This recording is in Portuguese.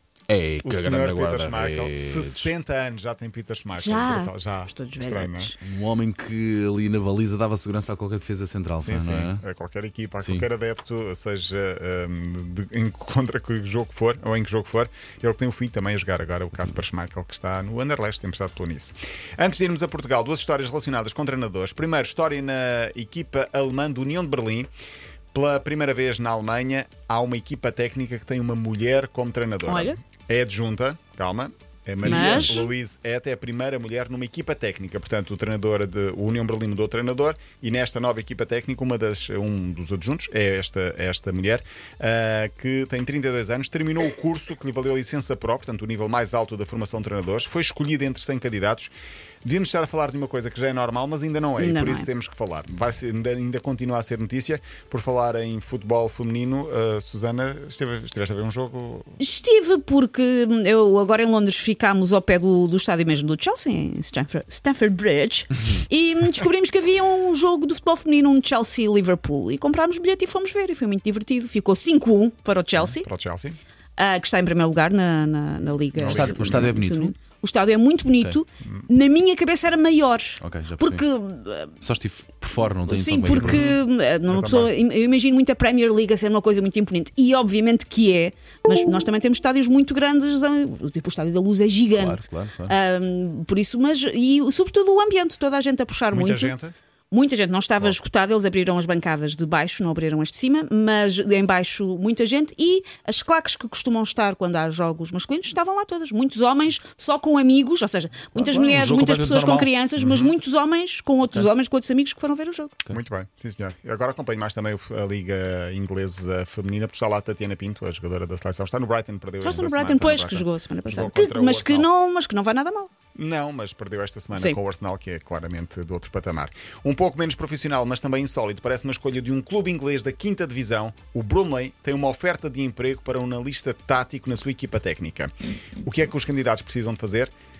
É, O que a senhor grande É. Peter guarda. Schmeichel, redes. 60 anos já tem Peter Schmeichel. Já. Brutal, já. Estamos todos Estranho, não é? velhotes. Um homem que ali na baliza dava segurança a qualquer defesa central, Sim, pá, sim. não é? A qualquer equipa, a Sim. qualquer adepto, seja hum, de- em, contra que jogo for, ou em que jogo for, ele tem o filho também a jogar agora, o Kasper Schmeichel, que está no Anderlecht, temos estado pelo Nice. Antes de irmos a Portugal, duas histórias relacionadas com treinadores. Primeiro, história na equipa alemã do União de Berlim. Pela primeira vez na Alemanha, há uma equipa técnica que tem uma mulher como treinadora. Olha. É adjunta, calma. É Maria Mas- Luiz é até a primeira mulher numa equipa técnica. Portanto, o treinador de o União Berlim mudou de treinador e nesta nova equipa técnica, uma das, um dos adjuntos é esta, esta mulher, ah, que tem 32 anos, terminou o curso que lhe valeu a licença pró, portanto, o nível mais alto da formação de treinadores, foi escolhida entre 100 candidatos. Devíamos estar a falar de uma coisa que já é normal, mas ainda não é, Ainda e por não isso é. temos que falar. Vai ser- ainda, ainda continua a ser notícia. Por falar em futebol feminino, ah, Susana, esteve, estiveste a ver um jogo Estive porque eu agora em Londres ficámos ao pé do, do estádio mesmo do Chelsea, em Stamford, Stamford Bridge, Uhum. e descobrimos que havia um jogo de futebol feminino, um Chelsea-Liverpool, e comprámos bilhete e fomos ver, e foi muito divertido. Ficou 5-1 para o Chelsea, para o Chelsea? ah, que está em primeiro lugar na, na, na Liga. O estádio- o estádio é bonito? Feminina. O estádio é muito bonito, na minha cabeça era maior. Ok, já percebi. porque Só estive por fora, não tenho Sim, tão bem porque eh, numa Eu pessoa, eu imagino muito a Premier League a ser uma coisa muito imponente. E obviamente que é, mas nós também temos estádios muito grandes, eh, tipo o Estádio da Luz é gigante. Claro, claro, claro. Ahm, por isso, mas e sobretudo o ambiente, toda a gente a puxar Muita muito. gente? Muita gente, não estava esgotada, eles abriram as bancadas de baixo, não abriram as de cima, mas em baixo muita gente e as claques que costumam estar quando há jogos masculinos estavam lá todas. Muitos homens só com amigos, ou seja, muitas Ah, bom, um mulheres, jogo muitas completamente pessoas com normal. Uhum. crianças, mas muitos homens com outros homens, com outros amigos que foram ver o jogo. Muito bem, sim senhor. Eu agora acompanho mais também o- a Liga Inglesa Feminina, porque está lá a Tatiana Pinto, a jogadora da seleção. Está no Brighton, perdeu Já está ainda no a semana, Brighton, está no pois, que Brighton. jogou a semana Jogou passada. contra Que- o mas, que Arsenal. não, mas que não vai nada mal. Não, mas perdeu esta semana Sim. com o Arsenal, que é claramente de outro patamar. Um pouco menos profissional, mas também insólito, parece na escolha de um clube inglês da quinta divisão, o Bromley tem uma oferta de emprego para um analista tático na sua equipa técnica. O que é que os candidatos precisam de fazer?